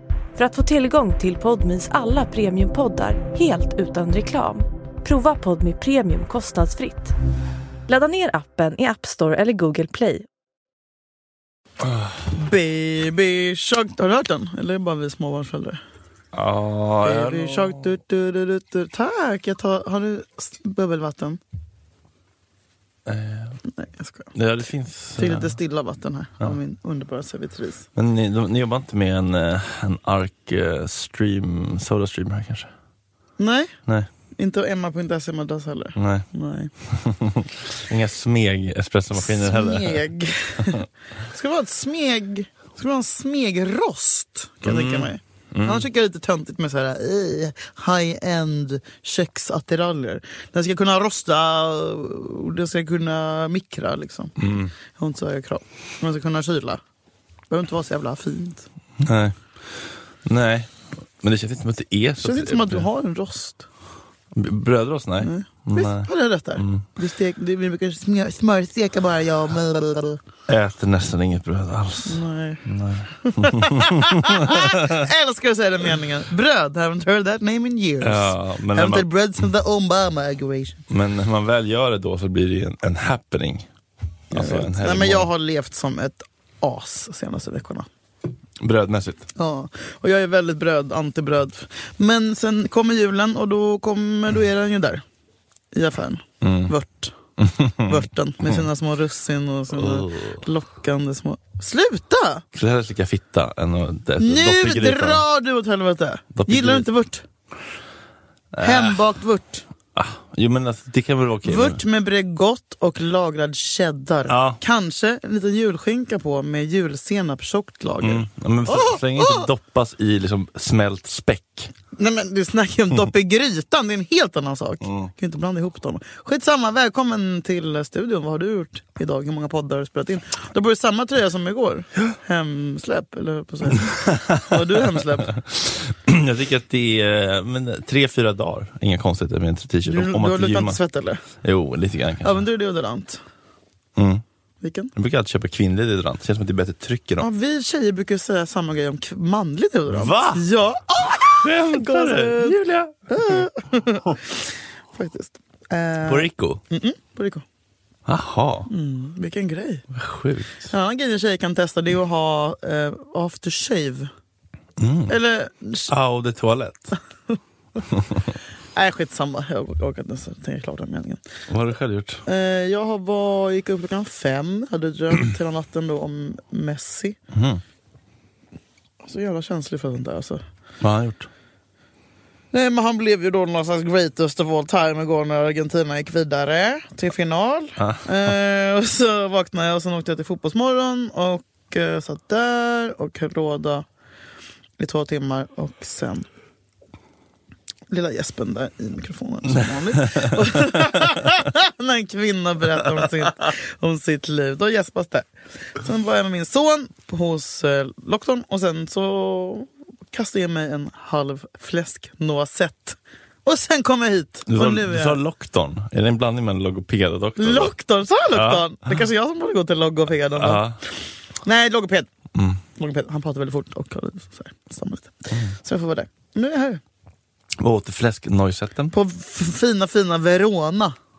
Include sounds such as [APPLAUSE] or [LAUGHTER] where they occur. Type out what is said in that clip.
För att få tillgång till Podmis alla premiumpoddar helt utan reklam, prova Podmi Premium kostnadsfritt. Ladda ner appen i App Store eller Google Play. Baby shark, har du hört den? Eller är det bara vi småbarnsföräldrar? Ja, Baby shark, du, du, du, du, du. Tack! Jag tar, har du s- bubbelvatten? eh, Nej, jag skojar. ja, det finns. Fick eh, lite stilla vatten här Ja. av min underbara servitris. Men ni, de, ni jobbar inte med en, eh, en ark eh, stream, soda stream här kanske? Nej, Nej, inte emma.se madrass heller. nej. Nej. Inga smeg espressomaskiner heller. Mm. [LAUGHS] Smeg. Ska det vara ett smeg... Ska det vara en smegrost? Kan jag Mm. tänka mig. Annars tycker jag det är lite töntigt med så här eh, high-end köksattiraljer. Den ska kunna rosta och den ska kunna mikra liksom. Mm. Jag har inte så höga krav. Den ska kunna kyla. Det behöver inte vara så jävla fint. Nej. nej, men det känns inte som att det är Det så. känns inte som att du har en rost. Brödrost, nej. Nej. Visst, nej. hade jag rätt där? Mm. Du stek, du, vi brukar smör, smörsteka bara jag och... Äter nästan inget bröd alls. Nej. Nej. [LAUGHS] Älskar att säga den meningen. Bröd, haven't heard that name in years. Ja, men, när haven't had man, bread since the Obama aggravation. men när man väl gör det då så blir det ju en, en happening. Alltså en Nej, men jag har levt som ett as senaste veckorna. Brödmässigt. Ja, och jag är väldigt bröd, antibröd. Men sen kommer julen och då, kommer, då är den ju där. I affären. Mm. [LAUGHS] Vört. Vörten med sina små russin och sina Oh. lockande små... Sluta! Så hellre slicka fitta än att d- Nu doppa i grytan. drar du åt helvete! Dopp i Gillar du grytan. inte vört? Hembakt vört. Ah, jo men alltså, det kan väl vara Äh. okej. Vört med Bregott och lagrad cheddar. Ja. Kanske en liten julskinka på med julsenap, tjockt lager. Mm. Ja, men så, så länge det inte doppas i liksom smält späck. [CLEARS THROAT] Nej men du snackar ju om Mm. dopp i grytan, det är en helt annan sak. Kan ju inte blanda ihop dem. Skitsamma, välkommen till studion. Vad har du gjort idag? Hur många poddar har du spelat in? Du har på dig samma tröja som igår. Hemsläpp, eller på så Har du [LAUGHS] hemsläpp? Jag tycker att det är eh, men, tre, fyra dagar. Inga konstigheter med en t-shirt. Du, Om, du om har man inte luktat gymmar. inte svett eller? Jo, lite grann kanske. Använder du deodorant? Mm. Vilken? Jag brukar alltid köpa kvinnlig deodorant. Det känns som att det är bättre tryck i Ja, dem. vi tjejer brukar säga samma grej om k- manlig deodorant. Va? Ja, Skämtar Gåshud. du? Julia? faktiskt. Eh, På Rico? Mm-mm, Boricco. Jaha, Mm, vilken grej. vad sjukt. En annan grej en tjej kan testa det är att ha eh, aftershave. Mm. Eller, Au de toalett. nej skitsamma. Jag orkar inte ens tänka klart den meningen. Vad har du själv gjort? Eh, jag har var, gick upp klockan fem, hade drömt hela natten då om Messi. Mm. Så jävla känslig för sånt där alltså. Vad har han gjort? Nej men han blev ju då någon slags greatest of all time igår när Argentina gick vidare till final. Ah. Eh, och så vaknade jag och sen åkte jag till Fotbollsmorgon och eh, satt där och höll låda i två timmar och sen lilla gäspen där i mikrofonen som vanligt. När en kvinna berättar om sitt, om sitt liv, då gäspas det. Sen var jag med min son hos eh, doktorn och sen så kastade jag in mig en halv fläsk noisette. Och sen kom jag hit. Du sa, och nu är du sa jag... Lockton. Är det en blandning mellan logoped och doktor? Loktorn, sa jag Ja. loktorn? Det är kanske är jag som borde gå till logopeden. då. Ja. Nej, logoped. Mm. logoped. Han pratar väldigt fort och har lite så här, stammar lite. Så jag får vara där. Nu är jag här. Vad åt du fläsk? Noisetten? På f- fina, fina Verona.